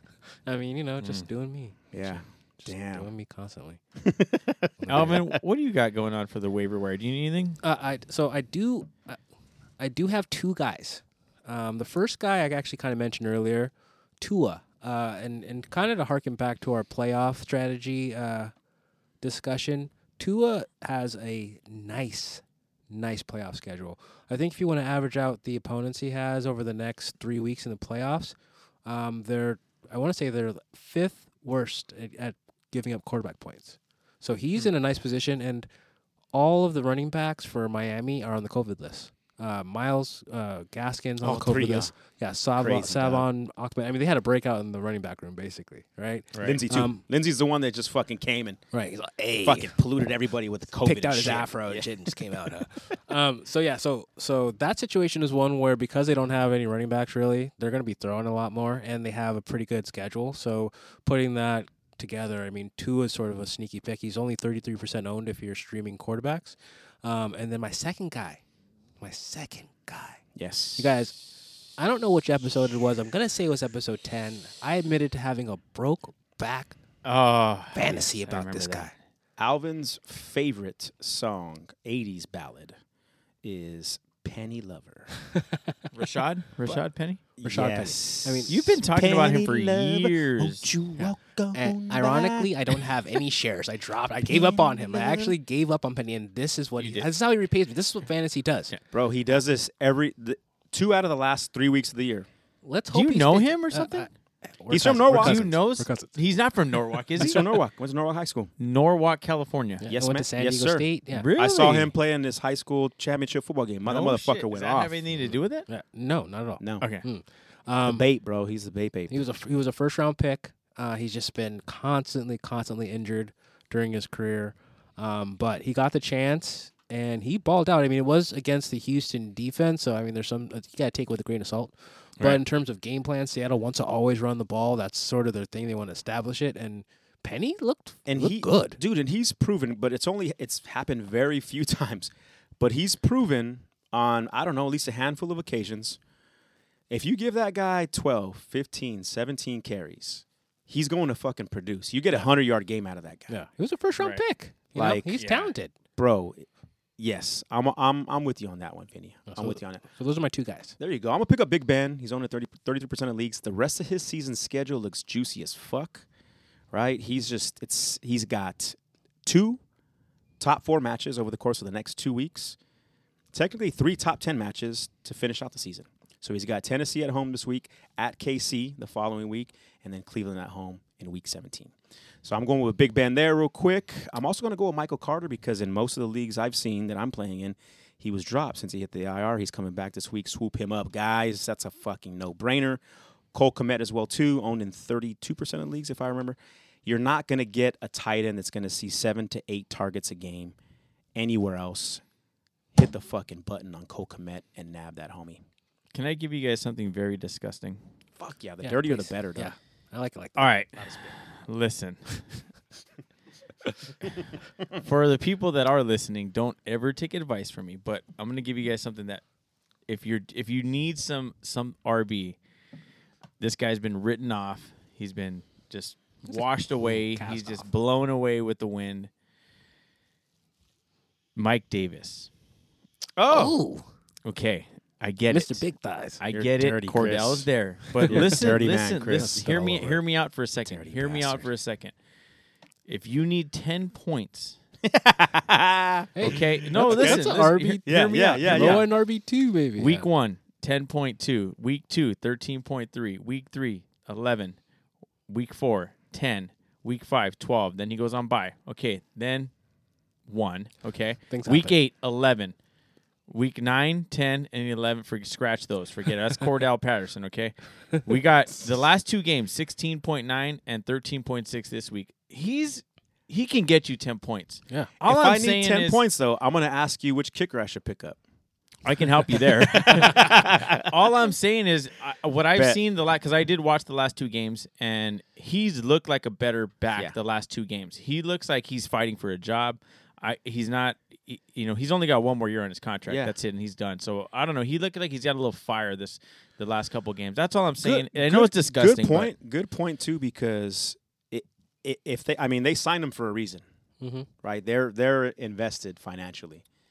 I mean, you know, just doing me. Yeah. Just doing me constantly. Alvin, what do you got going on for the waiver wire? Do you need anything? Uh, I so I do, I, I do have two guys. Um, the first guy I actually kind of mentioned earlier, Tua, uh, and and kind of to harken back to our playoff strategy uh, discussion. Tua has a nice, nice playoff schedule. I think if you want to average out the opponents he has over the next three weeks in the playoffs, um, they're I want to say they're fifth worst at, at giving up quarterback points. Hmm. So he's in a nice position, and all of the running backs for Miami are on the COVID list. Uh, Miles uh, Gaskins on All the cope three, with this. Yeah, Savon, Crazy, dog. Savon Ahmed. I mean, they had a breakout in the running back room, basically, right? Right. Lindsay too. Um, Lindsay's the one that just fucking came and Right. He's like, hey, fucking polluted everybody with the COVID. picked out and his shit. afro Yeah. and shit and just came out. Huh? um, so yeah, so so that situation is one where because they don't have any running backs really, they're going to be throwing a lot more, and they have a pretty good schedule. So putting that together, I mean, two is sort of a sneaky pick. He's only thirty three percent owned if you're streaming quarterbacks. Um, and then my second guy, my second guy. Yes, You guys, I don't know which episode it was. I'm gonna say it was episode ten. I admitted to having a broke back Uh, Oh, fantasy yes, I about this remember guy. that. Alvin's favorite song, '80s ballad, is "Penny Lover." Rashad, Rashad Penny. Rashad yes. Penny. I mean, You've been talking about him for Penny lover, years. won't you walk on Oh, And ironically, I don't have any shares. I dropped. I gave up on him. I actually gave up on Penny, and this is what You he. did. This is how he repays me. This is what fantasy does. Yeah. by? bro? He does this every the, two out of the last three weeks of the year. Let's Do hope. you he know stays- him or Uh, something? I- we're He's from cousins. We're Norwalk. Do cousins. you know? We're cousins. He's not from Norwalk, is He's he? from Norwalk. Went to Norwalk High School. Norwalk, California. Yeah, Yes, went ma'am. to San Yes, Diego sir. State. Yeah. Really? I saw him play in this high school championship football game. My, that Oh, motherfucker shit. Does went that off. Have anything to do with it? Yeah. No, not at all. no, Okay. Um, bait, bro. He's the bait bait. he was a he was a first round pick. Uh, he's just been constantly, constantly injured during his career. Um, but he got the chance and he balled out. I mean, it was against the Houston defense, so I mean, there's some uh, you gotta take with a grain of salt. But Right. in terms of game plan, Seattle wants to always run the ball. That's sort of their thing. They want to establish it. And Penny looked and looked he good. dude and he's proven but it's only it's happened very few times but he's proven on i don't know at least a handful of occasions if you give that guy 12 15 17 carries he's going to fucking produce you get a 100 yard game out of that guy Yeah, he was a first round Right. pick. You know, Like- he's Yeah. talented. bro yes i'm i'm i'm with you on that one vinny i'm so- with you on it So those are my two guys. there you go. I'm gonna pick up Big Ben. He's owned in 30, 33% of leagues. The rest of his season schedule looks juicy as fuck. Right? He's just it's he's got two top four matches over the course of the next two weeks. Technically three top ten matches to finish out the season. So he's got Tennessee at home this week, at KC the following week, and then Cleveland at home in week 17. So I'm going with Big Ben there real quick. I'm also going to go with Michael Carter because in most of the leagues I've seen that I'm playing in, he was dropped since he hit the IR. He's coming back this week. Swoop him up, guys. That's a fucking no brainer. Cole Komet as well too, owned in 32% of leagues if I remember. You're not going to get a tight end that's going to see seven to eight targets a game anywhere else. Hit the fucking button on Cole Komet and nab that homie. Can I give you guys something very disgusting? Fuck yeah, the Yeah, dirtier please. the better. Though. Yeah, I like it like that. All right. Listen. For the people that are listening, don't ever take advice from me, but I'm going to give you guys something that if you're if you need some some RB, this guy's been written off. He's been just washed away. cast He's just off. blown away with the wind. Mike Davis. Oh, Okay, I get it. Mr. Big Thighs. I You're get dirty, it. Chris. Cordell's there, but You're a listen, dirty man, listen, Chris. listen. Hear me, All hear me out for a second. Dirty hear me out bastard. for a second. If you need ten points, Hey, okay, no, that's- listen, that's a listen, RB. hear- Yeah, hear me yeah, out. yeah, low yeah. in RB two maybe. Week Yeah. one, 10.2. Week two, 13.3. Week three, 11. Week four, 10. Week five, 12. Then he goes on by. Okay, then one. Okay. Things Week happen. eight, 11. Week 9, 10, and 11. For, scratch those. Forget it. That's Cordell Patterson, okay? We got the last two games, 16.9 and 13.6 this week. He's he can get you 10 points. Yeah. All if I'm i need saying 10 is- points, though, I'm going to ask you which kicker I should pick up. I can help you there. All I'm saying is I, what I've Bet. seen the last because I did watch the last two games, and he's looked like a better back Yeah. the last two games. He looks like he's fighting for a job. I he's not, y- you know, he's only got one more year on his contract. Yeah. That's it, and he's done. So I don't know. He looked like he's got a little fire this the last couple games. That's all I'm saying. and I know it's disgusting. Good point. Good point too, because it, it, if they, I mean, they signed him for a reason, Mm-hmm. Mhm. right? They're they're invested financially,